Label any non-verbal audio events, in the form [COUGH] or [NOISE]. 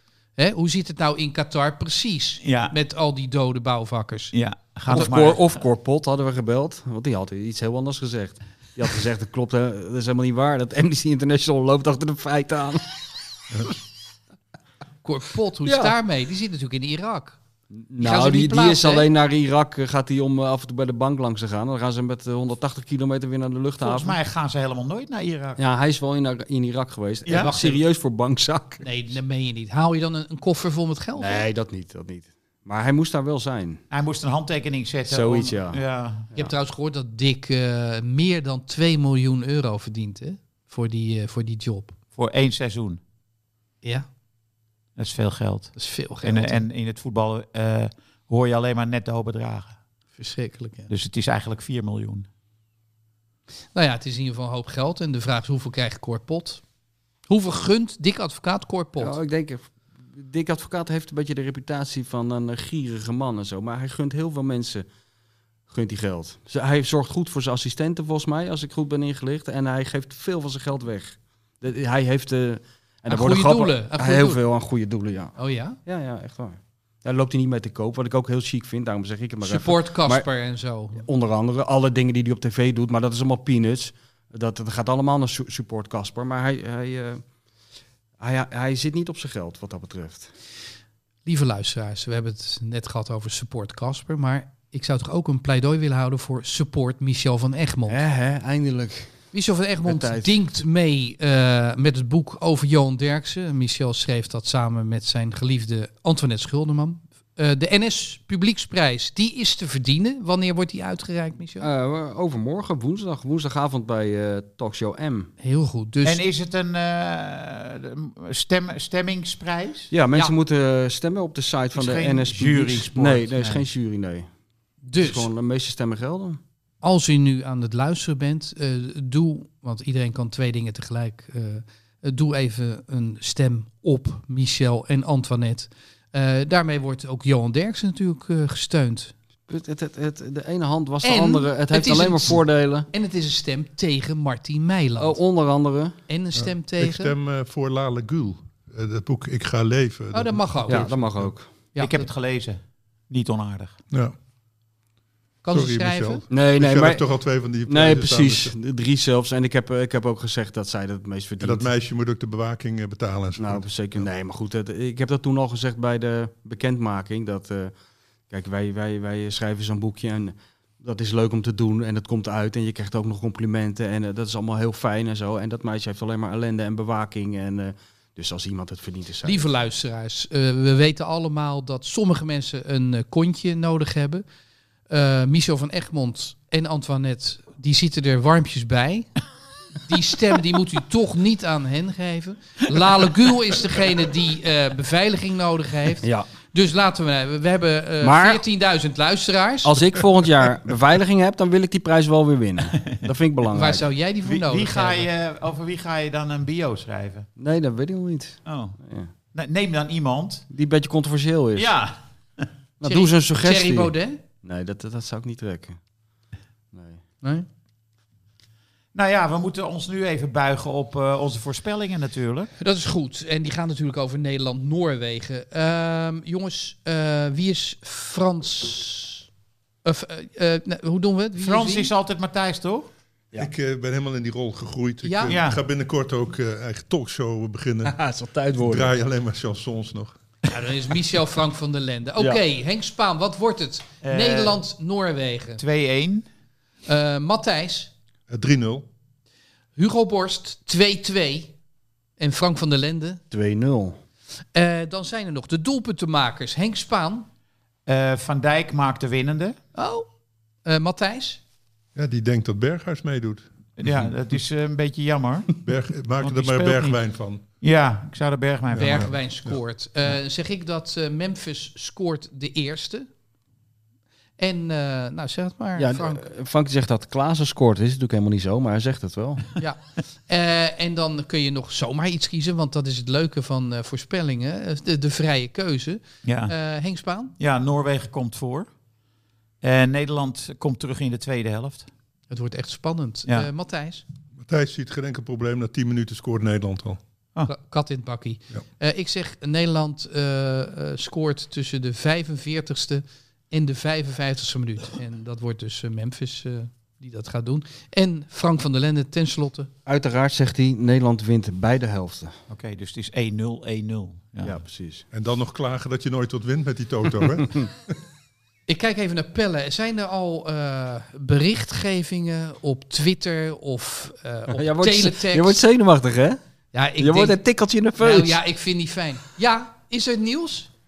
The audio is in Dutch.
Hè, hoe zit het nou in Qatar precies? Ja. Met al die dode bouwvakkers. Ja. Ga Of, nog maar. Cor, of Corpot hadden we gebeld, want die had iets heel anders gezegd. Die had gezegd, dat klopt, hè, dat is helemaal niet waar. Dat Amnesty International loopt achter de feiten aan. Korpot, hoe is Ja. het daarmee? Die zit natuurlijk in Irak. gaan ze Nou, niet die, die is plaatsen, hè? alleen naar Irak. eh, Gaat hij om eh, af en toe bij de bank langs te gaan. Dan gaan ze met eh, 180 kilometer weer naar de Volgens luchthaven. mij gaan ze helemaal nooit naar Irak. Ja, hij is wel in, Ar- in Irak geweest. Ja? Ja? Wacht serieus voor bankzak. Nee, dat meen je niet. Haal je dan een, een koffer vol met geld? Nee, dat niet, dat niet. Maar hij moest daar wel zijn. Hij moest een handtekening zetten. Zoiets, om- ja. ja. Je hebt trouwens gehoord dat Dick eh, meer dan 2 miljoen euro verdient hè? Voor, die, eh, voor die job. Voor één seizoen. Ja, Dat is veel geld. dat is veel geld. En, en in het voetbal eh, hoor je alleen maar netto bedragen. Verschrikkelijk. Ja. Dus het is eigenlijk 4 miljoen. Nou ja, het is in ieder geval een hoop geld. En de vraag is hoeveel krijgt Corpot? Hoeveel gunt Dick advocaat Corpot? Ja, ik denk, eh, Dick Advocaat heeft een beetje de reputatie van een eh, gierige man en zo. Maar hij gunt heel veel mensen gunt hij geld. Ze- Hij zorgt goed voor zijn assistenten, volgens mij, als ik goed ben ingelicht. En hij geeft veel van zijn geld weg. De- hij heeft... eh en Aan er worden goede grappen- doelen, aan Hij goede heel doelen. veel aan goede doelen, ja. Oh ja? Ja, ja, echt waar. Daar loopt hij niet mee te koop, wat ik ook heel chic vind. Daarom zeg ik het maar even. Support Casper en zo. Onder andere alle dingen die hij op tv doet, maar dat is allemaal peanuts. Dat, dat gaat allemaal naar su- support Casper. Maar hij, hij, eh, Hij, hij zit niet op zijn geld, wat dat betreft. Lieve luisteraars, we hebben het net gehad over support Casper, maar ik zou toch ook een pleidooi willen houden voor support Michel van Egmond. Hè, hè, eindelijk. Michel van Met Egmond tijd. dinkt mee eh, met het boek over Johan Derksen. Michel schreef dat samen met zijn geliefde Antoinette Schulderman. Eh, de NS Publieksprijs, die is te verdienen. Wanneer wordt die uitgereikt, Michel? Eh, overmorgen, woensdag, woensdagavond bij eh, Talkshow M. Heel goed. Dus En is het een eh, de- stem, stemmingsprijs? Ja, mensen Ja. moeten eh, stemmen op de site van is de geen NS Publieks. jury-sport. Nee, er is Nee. geen jury, nee. Dus Dus gewoon de meeste stemmen gelden. als u nu aan het luisteren bent, eh, doe, want iedereen kan twee dingen tegelijk. eh, eh, doe even een stem op Michel en Antoinette. Eh, daarmee wordt ook Johan Derksen natuurlijk eh, gesteund. Het, het, het, het- de ene hand was de En andere. Het het heeft is alleen een- maar voordelen. En het is een stem tegen Martin Meiland. Oh, onder andere. en een stem Ik tegen... stem eh, voor Lale Gül. Eh, dat boek Ik ga leven. Oh, dat mag ook. ja, dat mag ook. Ja, ik heb het gelezen. Niet onaardig. Ja. kan ze Sorry, schrijven. Michel. Nee, Nee, nee, Michel maar... heeft toch al twee van die Nee, prijzen samen. precies. De Drie zelfs. En ik heb, eh, ik heb ook gezegd dat zij dat het meest En verdient. dat meisje moet ook de bewaking eh, betalen. enzovoort. Nou, zeker. Nee, maar goed. het- ik heb dat toen al gezegd bij de bekendmaking. Dat, eh, kijk, wij, wij, wij schrijven zo'n boekje en dat is leuk om te doen. En dat komt uit en je krijgt ook nog complimenten. En eh, dat is allemaal heel fijn en zo. En dat meisje heeft alleen maar ellende en bewaking. En, eh, dus als iemand het verdient is zij. Lieve luisteraars, eh, we weten allemaal dat sommige mensen een eh, kontje nodig hebben. Eh Michel van Egmond en Antoinette, die zitten er warmpjes bij. Die stem die moet u toch niet aan hen geven. Lale Gül is degene die eh, beveiliging nodig heeft. Ja, Dus laten we... We hebben eh, Maar- 14.000 luisteraars. als ik volgend jaar beveiliging heb, dan wil ik die prijs wel weer winnen. Dat vind ik belangrijk. Waar zou jij die voor Wie, nodig wie ga hebben? je, over wie ga je dan een bio schrijven? Nee, dat weet ik nog niet. Oh. Ja. Ne- Neem dan iemand. Die een beetje controversieel is. Ja. Nou, doe ze een Thierry suggestie. Baudet? Nee, dat, dat zou ik niet trekken. Nee. Nee? Nou ja, we moeten ons nu even buigen op eh, onze voorspellingen natuurlijk. Dat is goed. En die gaan natuurlijk over Nederland-Noorwegen. Ehm, jongens, eh, wie is Frans? Of, eh, eh, nee, hoe doen we het? Wie Frans wie? is altijd Matthijs, toch? Ik eh, ben helemaal in die rol gegroeid. Ik Ja? eh, Ja. ga binnenkort ook eh, eigen [LAUGHS] talkshow beginnen. Ah, het zal tijd Ik draai alleen maar chansons nog. Ja, dan is Michel Frank van der Lende. Oké, Henk Spaan, wat wordt het? Eh, Nederland-Noorwegen. 2-1. Eh Matthijs, Eh, 3-0. Hugo Borst, 2-2. En Frank van der Lende. 2-0. Eh, dan zijn er nog de doelpuntenmakers. Henk Spaan. Eh, Van Dijk maakt de winnende. Oh, eh, Matthijs. Ja, die denkt dat Berghuis meedoet. Ja, Mhm. dat is eh, een beetje jammer. [LAUGHS] Berg, maak die er maar speelt bergwijn van. Ja, ik zou de Bergwijn van maken. Bergwijn scoort. Eh, zeg ik dat eh, Memphis scoort de eerste. En, eh, nou zeg het maar, Ja, Frank. Frank. eh, Frank zegt dat Klaassen scoort. Dat is natuurlijk helemaal niet zo, maar hij zegt het wel. [LAUGHS] ja. Eh, en dan kun je nog zomaar iets kiezen, want dat is het leuke van eh, voorspellingen. eh, De, de vrije keuze. Ja. Eh Henk Spaan, ja, Noorwegen komt voor. En Nederland komt terug in de tweede helft. het wordt echt spannend. Ja. Eh, Matthijs, Matthijs ziet geen enkel probleem. Na 10 minuten scoort Nederland al. Ah. ka- kat in het bakkie. Ja. Eh, ik zeg, Nederland eh, eh, scoort tussen de 45ste en de 55ste minuut. En dat wordt dus eh, Memphis eh, die dat gaat doen. En Frank van der Lende tenslotte. Uiteraard zegt hij, Nederland wint beide helften. Oké, dus het is 1-0, 1-0. Ja. precies. En dan nog klagen dat je nooit wat wint met die toto. Hè? Ik kijk even naar Pelle. Zijn er al eh, berichtgevingen op Twitter of [LAUGHS] eh op Je wordt, teletext? je wordt zenuwachtig, hè? ja, ik je denk- wordt een tikkeltje nerveus. nou, ja, ik vind die fijn. Ja, is er nieuws?